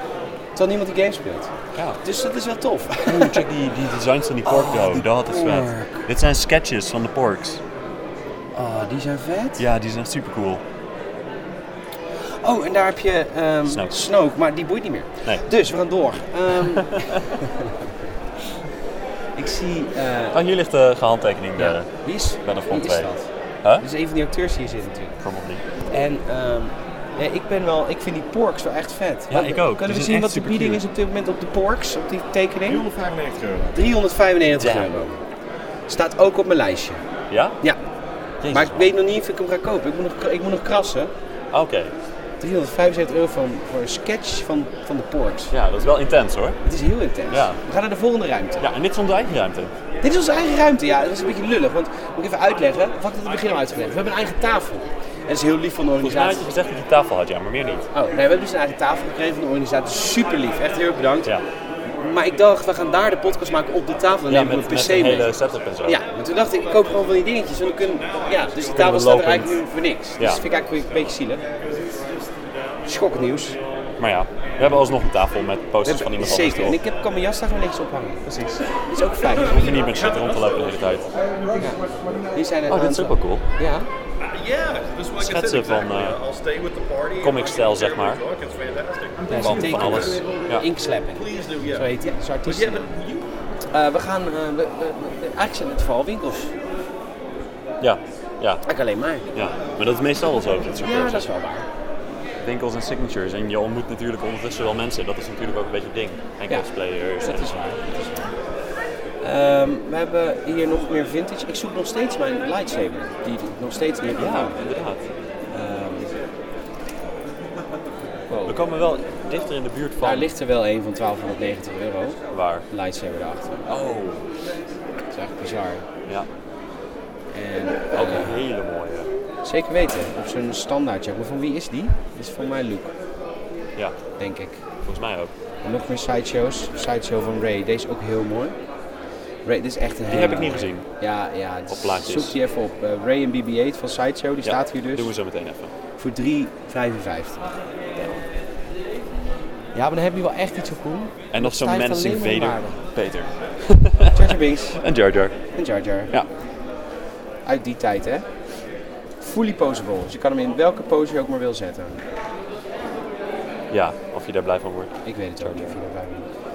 Terwijl niemand die game speelt. ja. Dus dat is wel tof. Oeh, check die, die designs van die pork dough. Dat is vet. Oh, pork. Dit zijn sketches van de porks. Oh, die zijn vet. Ja, die zijn echt super cool. Oh, en daar heb je ehm Snoke. Snoke. maar die boeit niet meer. Nee. Dus we gaan door. Ehm, ik zie. eh, Oh, hier ligt de gehandtekening. eh, ja, Ja. wie is, Battlefront wie is 2. dat? Huh? Dat is een van die acteurs die hier zit natuurlijk. Probably. En ehm, nee, ik ben wel, ik vind die porks wel echt vet. Ja, ik ook. Die Kunnen zijn we zien echt wat de super bieding cute. is op dit moment op de porks, op die tekening? 195 euro. 395 Damn. euro. Staat ook op mijn lijstje. Ja? Ja, Jezus, maar ik man. weet nog niet of ik hem ga kopen. Ik moet nog, ik moet nog krassen. Ah, Oké. 375 euro van, voor een sketch van, van de porks. Ja, dat is wel intens hoor. Het is heel intens. Ja. We gaan naar de volgende ruimte. Ja, en dit is onze eigen ruimte. Dit is onze eigen ruimte. Ja, dat is een beetje lullig. Want moet ik even uitleggen. Wat had ik in het begin al uitgelegd? We hebben een eigen tafel. En dat is heel lief van de Volgens mij had organisatie. je gezegd dat je tafel had, ja, maar meer niet. Oh, nee, we hebben dus een eigen tafel gekregen van de organisatie. Super lief. Echt heel erg bedankt. Ja, Maar ik dacht, we gaan daar de podcast maken op de tafel. Dan ja nemen we met, een pc met mee. een hele setup en zo. Ja, maar toen dacht ik, ik koop gewoon van die dingetjes. En dan kunnen, ja, dus die tafel we staat er lopend. eigenlijk nu voor niks. Dus Ja. dat vind ik eigenlijk een beetje zielig. Schoknieuws. Maar ja, we hebben alsnog een tafel met posters van iemand anders Zeker. En erop. ik heb, kan mijn jas daar gewoon niks ophangen. Precies. Dat is ook fijn. Hoef je niet met shit rond te lopen de hele tijd. Hier zijn er Oh, dit is aantal- ook wel cool. Ja. Yeah, this one Schetsen van, eh, I'll stay with the party. comicstijl, zeg maar. Look, it's fantastic. Ja, Want ze van alles. tekenen. Ja. Inkslappen. Please do, Zo yeah. heet die, dat is artiest. Yeah, but you Eh, we gaan, eh, we, we- we- eigenlijk zijn het vooral winkels. Ja, ja, Eigenlijk alleen maar. ja. Maar dat is meestal wel zo op dit soort Ja, beurzen. dat is wel waar. winkels en signatures. En je ontmoet natuurlijk ondertussen wel mensen. Dat is natuurlijk ook een beetje het ding. En Ja. cosplayers. Dat en- is waar. Dat is waar. Ehm, we hebben hier nog meer vintage. Ik zoek nog steeds mijn lightsaber, die ik nog steeds niet heb Ja, gevonden. inderdaad. Wow. We komen wel dichter in de buurt van Daar ligt er wel een van 1290 euro. waar. Lightsaber daarachter. Oh. Dat is echt bizar. Ja, En, ook eh, een hele mooie. zeker weten, op zo'n standaardje. Maar van wie is die? Dat is van mijn look, Ja, denk ik. volgens mij ook. En nog meer sideshows. Sideshow van Ray, deze is ook heel mooi. Ray, dit is echt een Die heb ik niet gezien. Ja, ja. dus Op plaatjes. Zoek die even op. eh, Ray en BB-8 van Sideshow, die staat hier dus. Doen we zo meteen even. Voor 3,55. Ja, maar dan heb je wel echt iets op cool. En nog zo'n stijgt mens in alleen maar Vader. Peter. Jar Jar Binks En Jar Jar. en Jar Jar. Ja. Uit die tijd, hè. Fully posable. Dus je kan hem in welke pose je ook maar wil zetten. Ja, of je daar blij van wordt. Ik weet het ook niet of je erbij bent.